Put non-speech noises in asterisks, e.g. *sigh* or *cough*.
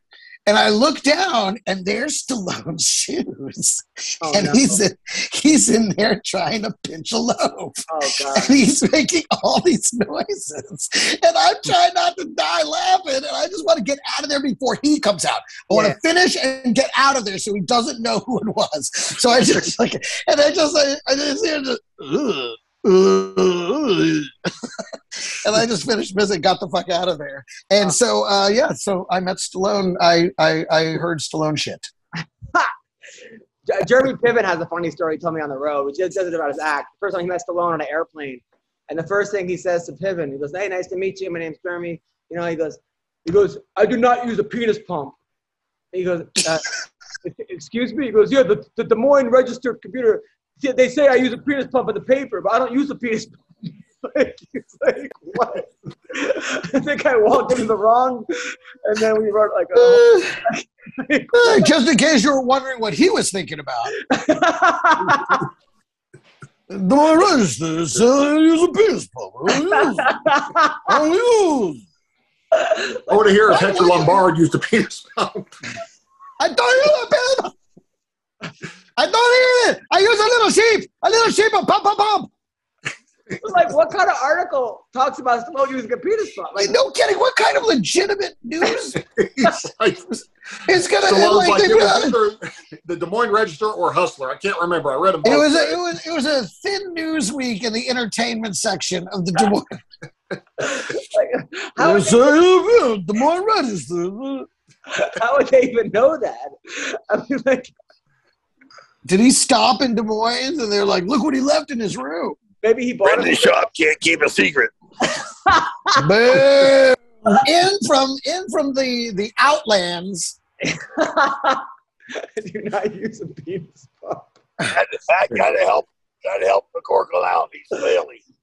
and I look down, and there's Stallone's shoes, Oh, and no. he's in, he's in there trying to pinch a loaf, Oh god. and he's making all these noises, and I'm *laughs* trying not to die laughing, and I just want to get out of there before he comes out. I want Yeah. to finish and get out of there so he doesn't know who it was. So I just like, and I just, I, I just hear the. *laughs* And I just finished visit, got the fuck out of there. And so, uh, yeah, so I met Stallone. I, I, I heard Stallone shit. *laughs* Jeremy Piven has a funny story he told me on the road, which says it about his act. The first time he met Stallone on an airplane, and the first thing he says to Piven, he goes, "Hey, nice to meet you. My name's Jeremy." You know, he goes, he goes, "I do not use a penis pump." He goes, uh, *laughs* "Excuse me." He goes, "Yeah, the, the Des Moines registered computer. Yeah, They say I use a penis pump in the paper, but I don't use a penis pump." *laughs* like, he's like, what? *laughs* I think I walked into the wrong, and then we wrote like, oh. Uh, *laughs* just in case you were wondering what he was thinking about. The register says use a penis pump. I don't use. I want to hear if Hector Lombard used a penis pump. I don't use a penis pump. I don't use it. I use a little sheep. A little sheep. A pump, pump, pump. like, what kind of article talks about Stallone using a penis pump? Like, Like, no kidding. What kind of legitimate news *laughs* He's like, is gonna Stallone's like? like they it was put- either the Des Moines Register or Hustler. I can't remember. I read them both. It was a, it was it was a thin news week in the entertainment section of the Des Moines. like how, would they, I have, Des Moines Register. how would they even know that? I mean, like, Did he stop in Des Moines and they're like, look what he left in his room? maybe he bought Brendan it. Schaub can't keep a secret. *laughs* Boo. in from in from the the outlands. *laughs* do not use a penis pump. I, I gotta help. Gotta help McCorkle out. He's failing.